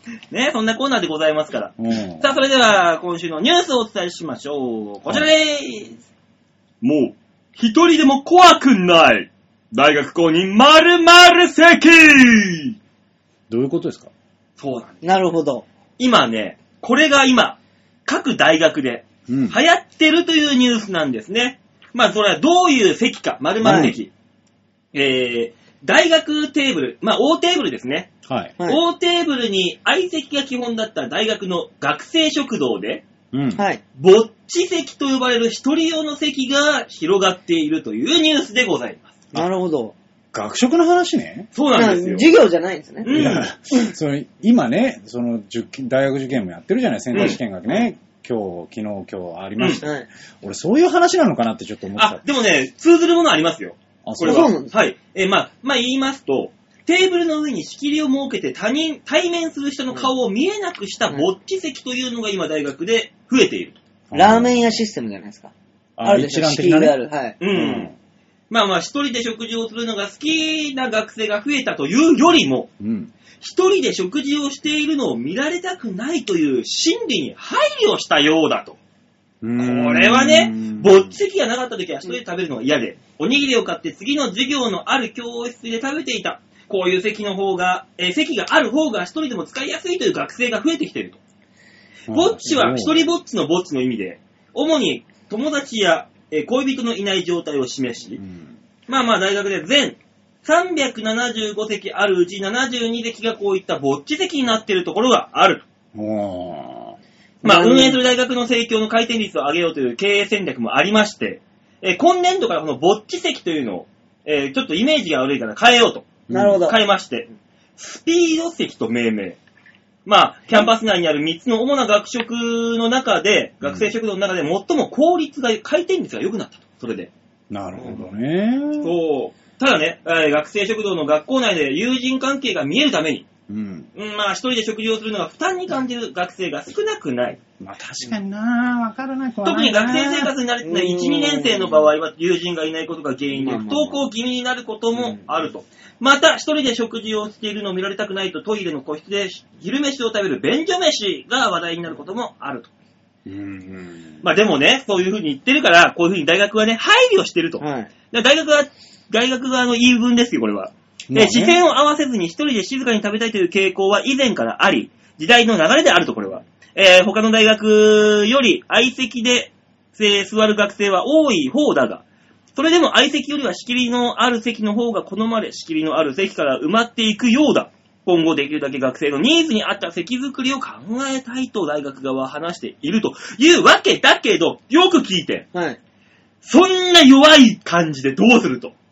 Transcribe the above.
ね、そんなコーナーでございますから。えよ。さあ、それでは今週のニュースをお伝えしましょう。こちらでーす。もう、一人でも怖くない。大学公認〇〇席どういうことですかそうなんです。ー。なるほど。今ね、これが今、各大学でうん流行ってるというニュースなんですね。まあ、それはどういう席か、〇〇席。えー、大学テーブル、まあ、大テーブルですね。はい。はい大テーブルに相席が基本だった大学の学生食堂で、うん。はい。ぼっち席と呼ばれる一人用の席が広がっているというニュースでございます。なるほど。学食の話ね。そうだかならんですよ。授業じゃないんですね。うんいやその今ね、その受験大学受験もやってるじゃない、センター試験がね、今日、昨日、今日ありました。はい。俺、そういう話なのかなってちょっと思っあた、。でもね、通ずるものありますよ。あ、こそれれは。そうは。なんですはい。えーまあ、まあ言いますと、テーブルの上に仕切りを設けて他人、対面する人の顔を見えなくしたぼっち席というのが今大学で増えている。ラーメン屋システムじゃないですか。あでし一ょ覧的な敷居があね。る。はい。うん。うんまあまあ、一人で食事をするのが好きな学生が増えたというよりも、うん。一人で食事をしているのを見られたくないという心理に配慮したようだと。ここれはね、ぼっち席がなかった時は一人で食べるのが嫌で、おにぎりを買って次の授業のある教室で食べていた。こういう席の方が、えー席がある方が一人でも使いやすいという学生が増えてきていると。ぼっちは一人ぼっちのぼっちの意味で、主に友達や、えー恋人のいない状態を示し、うんまあまあ大学で全375席あるうち72席がこういったぼっち席になっているところがある。おーまあうん運営する大学の盛況の回転率を上げようという経営戦略もありまして、えー今年度からこのぼっち席というのを、えーちょっとイメージが悪いから変えようと。なるほど。変えまして、スピード席と命名。まあ、キャンパス内にある3つの主な学食の中で、うん学生食堂の中で最も効率が、回転率が良くなったと。それで。なるほどね。そう。ただね、えー学生食堂の学校内で友人関係が見えるために、うん。うん、まあ、一人で食事をするのが負担に感じる学生が少なくない。まあ確かになわからなくは特なにいな学生生活に慣れてない1、うん2年生の場合は友人がいないことが原因でまあ不まあ登校気味になることもあると。また、一人で食事をしているのを見られたくないとトイレの個室で昼飯を食べる便所飯が話題になることもあると。うんうん。まあでもね、そういうふうに言ってるから、こういうふうに大学はね、配慮してると。はい。だから大学は、大学側の言い分ですよ、これは。まあでね視線を合わせずに一人で静かに食べたいという傾向は以前からあり、時代の流れであると、これは。えー他の大学より相席で、えー座る学生は多い方だが、それでも相席よりは仕切りのある席の方が好まれ、仕切りのある席から埋まっていくようだ。今後できるだけ学生のニーズに合った席作りを考えたいと大学側は話しているというわけだけど、よく聞いて、はい。そんな弱い感じでどうすると。